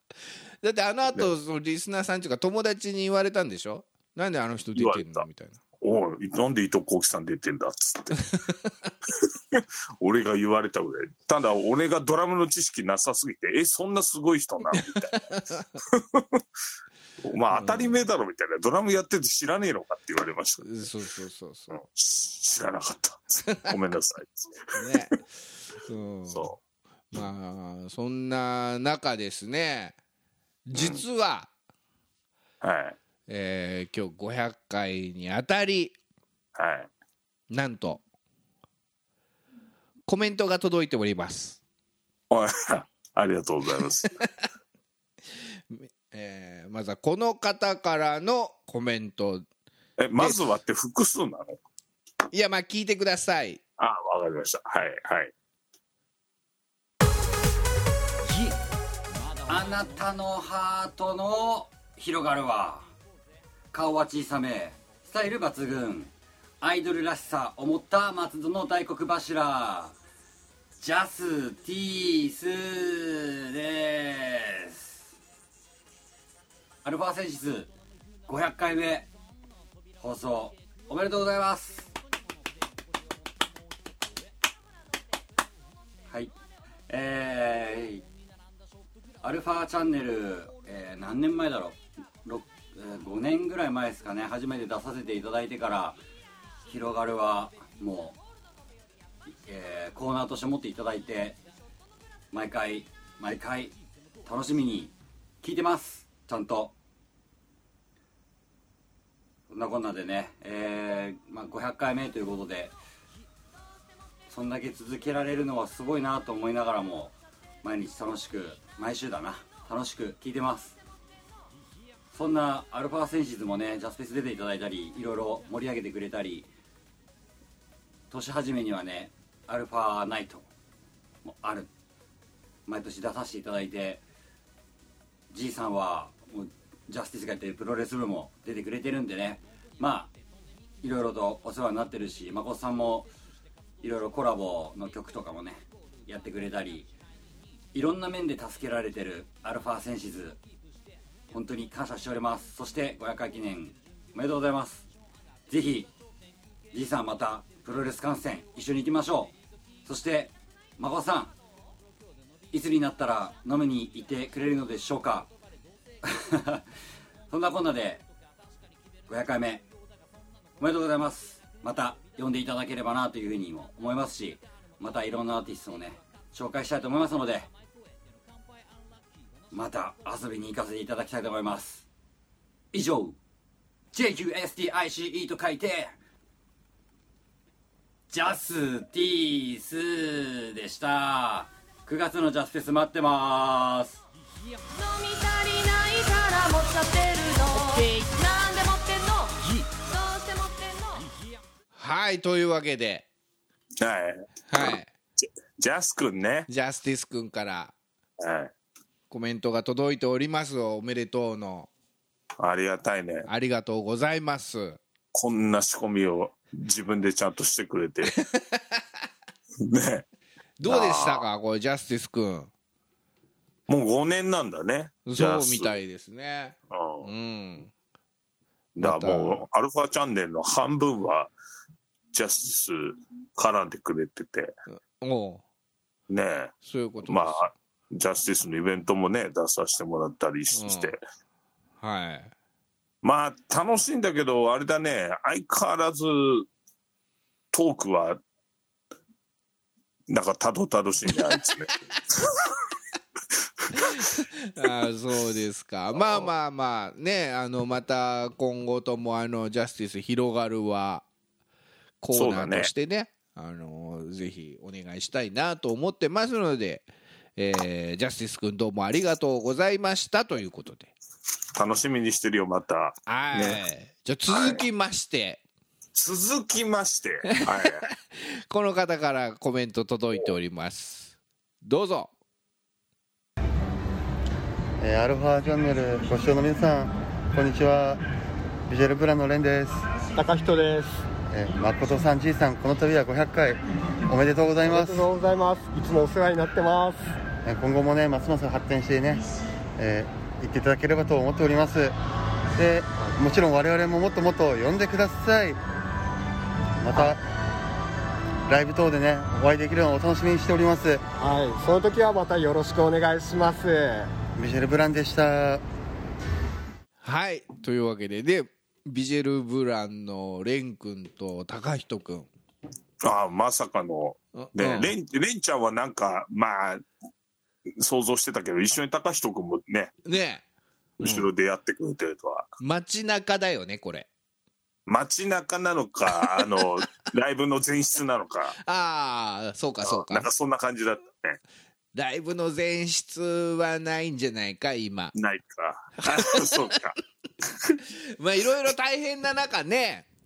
だってあの後そのリスナーさんというか友達に言われたんでしょなんであの人出てん言わのれみたいなおいなんで伊藤幸喜さん出てんだっつって 俺が言われたぐらいただ俺がドラムの知識なさすぎてえそんなすごい人なのみ たいなまあ当たり前だろみたいなドラムやってて知らねえのかって言われました、うんそうそうそうそうんし知らな かったごめんなさいうね、うん、そまあそんな中ですね実は、うはいえー今日500回にあたりはいなんとコメントが届いております、おい ありがとうございますえーまずはこの方からのコメントえまずはって複数なのいやまあ聞いてくださいあわかりましたはいはいあなたのハートの広がるわ顔は小さめスタイル抜群アイドルらしさを持った松戸の大黒柱ジャスティスですアルファセンシス500回目放送おめでとうございますはいえー、アルファチャンネル、えー何年前だろう、ろえー5年ぐらい前ですかね初めて出させていただいてから「広がる」はもう、えーコーナーとして持っていただいて毎回毎回楽しみに聞いてますちゃんとそんなこんなでね、えーまあ、500回目ということでそんだけ続けられるのはすごいなと思いながらも毎日楽しく毎週だな楽しく聞いてますそんなアルファセンシズもねジャスペス出ていただいたりいろいろ盛り上げてくれたり年始めにはねアルファナイトもある毎年出させていただいてじいさんはもうジャスティスがやってるプロレス部も出てくれてるんでねまあいろいろとお世話になってるしまこさんもいろいろコラボの曲とかもねやってくれたりいろんな面で助けられてるアルファセンシズ本当に感謝しておりますそして500回記念おめでとうございますぜひじいさんまたプロレス観戦一緒に行きましょうそして孫さんいつになったら飲みに行ってくれるのでしょうか そんなこんなで500回目おめでとうございますまた呼んでいただければなというふうにも思いますしまたいろんなアーティストをね紹介したいと思いますのでまた遊びに行かせていただきたいと思います以上 JQSTICE と書いてジャスティースでした9月のジャスフェス待ってます飲み足りないから持っちゃってるのなんで持ってんのどうして持ってんのはいというわけではい。はいジャス君ね。ジャスティス君からはい。コメントが届いておりますおめでとうのありがたいね。ありがとうございますこんな仕込みを自分でちゃんとしてく れて。ね。どうでしたかこれジャスティス君もう5年なんだね。ジそャうスみたいですねううんんだからもう、アルファチャンネルの半分は、ジャスティス絡んでくれてて、おうねえそういうことです、まあ、ジャスティスのイベントもね、出させてもらったりして、うんはいまあ、楽しいんだけど、あれだね、相変わらず、トークは、なんか、たどたどしいね、あいつ ね。あーそうです かまあまあまあねあのまた今後ともあのジャスティス広がるはコーナーとしてねあのぜひお願いしたいなと思ってますので、えージャスティス君どうもありがとうございましたということで楽しみにしてるよ、また。はい、じゃあ続きまして、続きまして、 はい。この方からコメント届いておりますどうぞえーアルファチャンネルご視聴の皆さんこんにちはビジュアルプランのレンです高人です。えー誠さんじいさんこの度は500回おめでとうござあいりがますとうございます。いつもお世話になってます。えー今後もねますます発展してね、えー行っていただければと思っておりますでもちろん我々ももっともっと呼んでくださいまたライブ等でねお会いできるのをお楽しみにしておりますはい、その時はまたよろしくお願いします。ビジュアルブランでしたはいというわけででビジェル・ブランのレン君と高人君ああ、まさかの。ね、うんレン、レンちゃんはなんか、まあ、想像してたけど、一緒に高人君もね、ね後ろでやってくれてるとは。街中だよねこれ街中なの か、あの、ライブの前室なのか、ああそうかそうなんかかそんな感じだったね。ライブの前室はないんじゃないか今ないか。 そうか。まあいろいろ大変な中ね